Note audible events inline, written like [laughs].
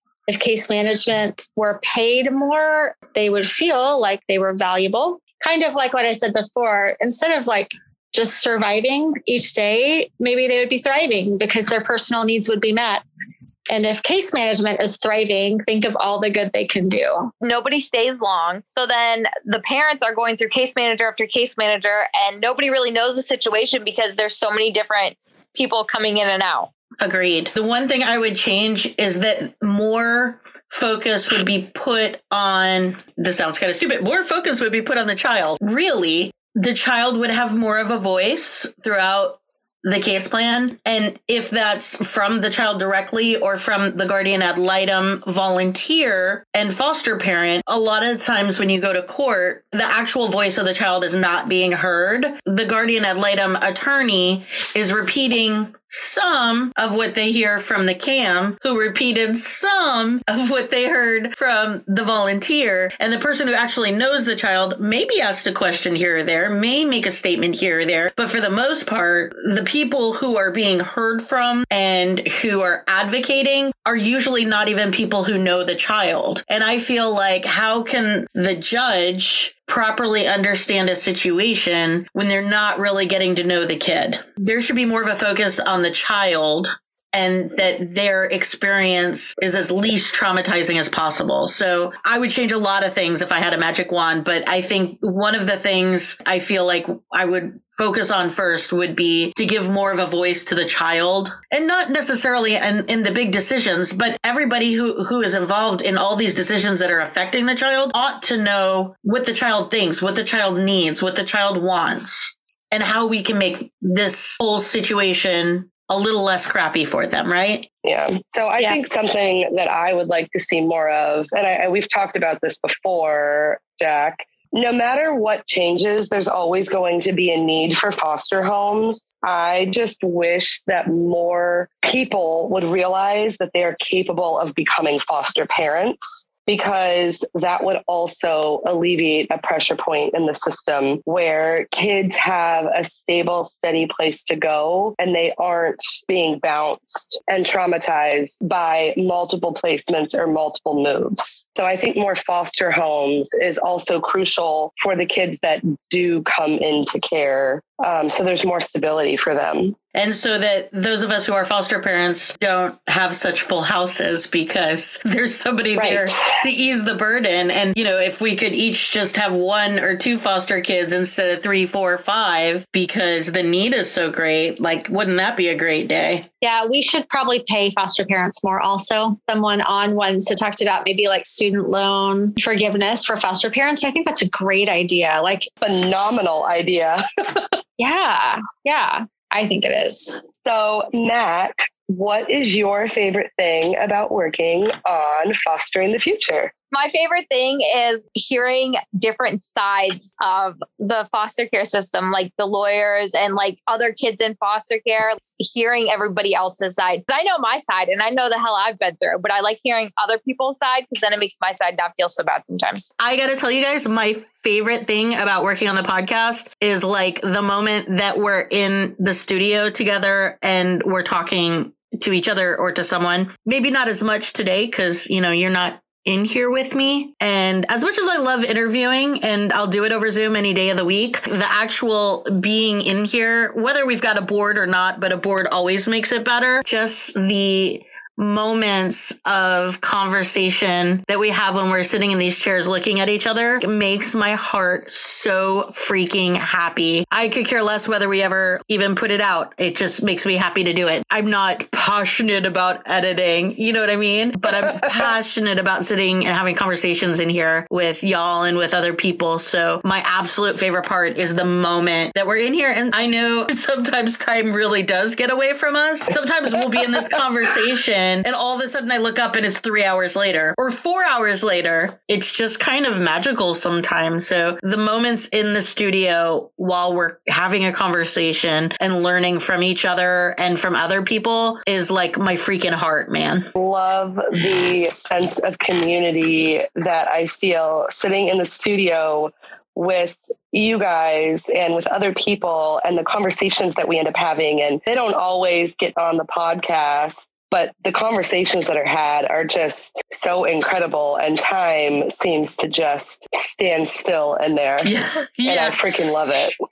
if case management were paid more, they would feel like they were valuable kind of like what I said before, instead of like just surviving each day, maybe they would be thriving because their personal needs would be met. And if case management is thriving, think of all the good they can do. Nobody stays long. So then the parents are going through case manager after case manager, and nobody really knows the situation because there's so many different people coming in and out. Agreed. The one thing I would change is that more focus would be put on this sounds kind of stupid more focus would be put on the child really the child would have more of a voice throughout the case plan. And if that's from the child directly or from the guardian ad litem volunteer and foster parent, a lot of times when you go to court, the actual voice of the child is not being heard. The guardian ad litem attorney is repeating some of what they hear from the CAM, who repeated some of what they heard from the volunteer. And the person who actually knows the child may be asked a question here or there, may make a statement here or there. But for the most part, the people who are being heard from and who are advocating are usually not even people who know the child. And I feel like, how can the judge properly understand a situation when they're not really getting to know the kid. There should be more of a focus on the child and that their experience is as least traumatizing as possible. So I would change a lot of things if I had a magic wand, but I think one of the things I feel like I would focus on first would be to give more of a voice to the child and not necessarily in, in the big decisions, but everybody who, who is involved in all these decisions that are affecting the child ought to know what the child thinks, what the child needs, what the child wants and how we can make this whole situation a little less crappy for them, right? Yeah. So I yeah. think something that I would like to see more of, and I, we've talked about this before, Jack. No matter what changes, there's always going to be a need for foster homes. I just wish that more people would realize that they are capable of becoming foster parents because that would also alleviate a pressure point in the system where kids have a stable, steady place to go and they aren't being bounced and traumatized by multiple placements or multiple moves. So I think more foster homes is also crucial for the kids that do come into care. Um, so there's more stability for them. And so that those of us who are foster parents don't have such full houses because [laughs] there's somebody right. there to ease the burden. And, you know, if we could each just have one or two foster kids instead of three, four, five because the need is so great, like, wouldn't that be a great day? Yeah, we should probably pay foster parents more also. Someone on ones to talked about maybe like student loan forgiveness for foster parents. I think that's a great idea. Like, phenomenal idea. [laughs] yeah. Yeah. I think it is. So, Mac, what is your favorite thing about working on fostering the future? My favorite thing is hearing different sides of the foster care system, like the lawyers and like other kids in foster care, hearing everybody else's side. I know my side and I know the hell I've been through, but I like hearing other people's side because then it makes my side not feel so bad sometimes. I got to tell you guys, my favorite thing about working on the podcast is like the moment that we're in the studio together and we're talking to each other or to someone. Maybe not as much today because, you know, you're not in here with me. And as much as I love interviewing and I'll do it over Zoom any day of the week, the actual being in here, whether we've got a board or not, but a board always makes it better. Just the moments of conversation that we have when we're sitting in these chairs looking at each other it makes my heart so freaking happy. I could care less whether we ever even put it out. It just makes me happy to do it. I'm not passionate about editing, you know what I mean? But I'm [laughs] passionate about sitting and having conversations in here with y'all and with other people. So my absolute favorite part is the moment that we're in here. And I know [laughs] sometimes time really does get away from us. Sometimes we'll be in this [laughs] conversation and all of a sudden I look up and it's three hours later or four hours later. It's just kind of magical sometimes. So the moments in the studio while we're having a conversation and learning from each other and from other people is like my freaking heart, man. Love the sense of community that I feel sitting in the studio with you guys and with other people and the conversations that we end up having. And they don't always get on the podcast but the conversations that are had are just so incredible and time seems to just stand still in there. Yeah, [laughs] yeah. and i freaking love it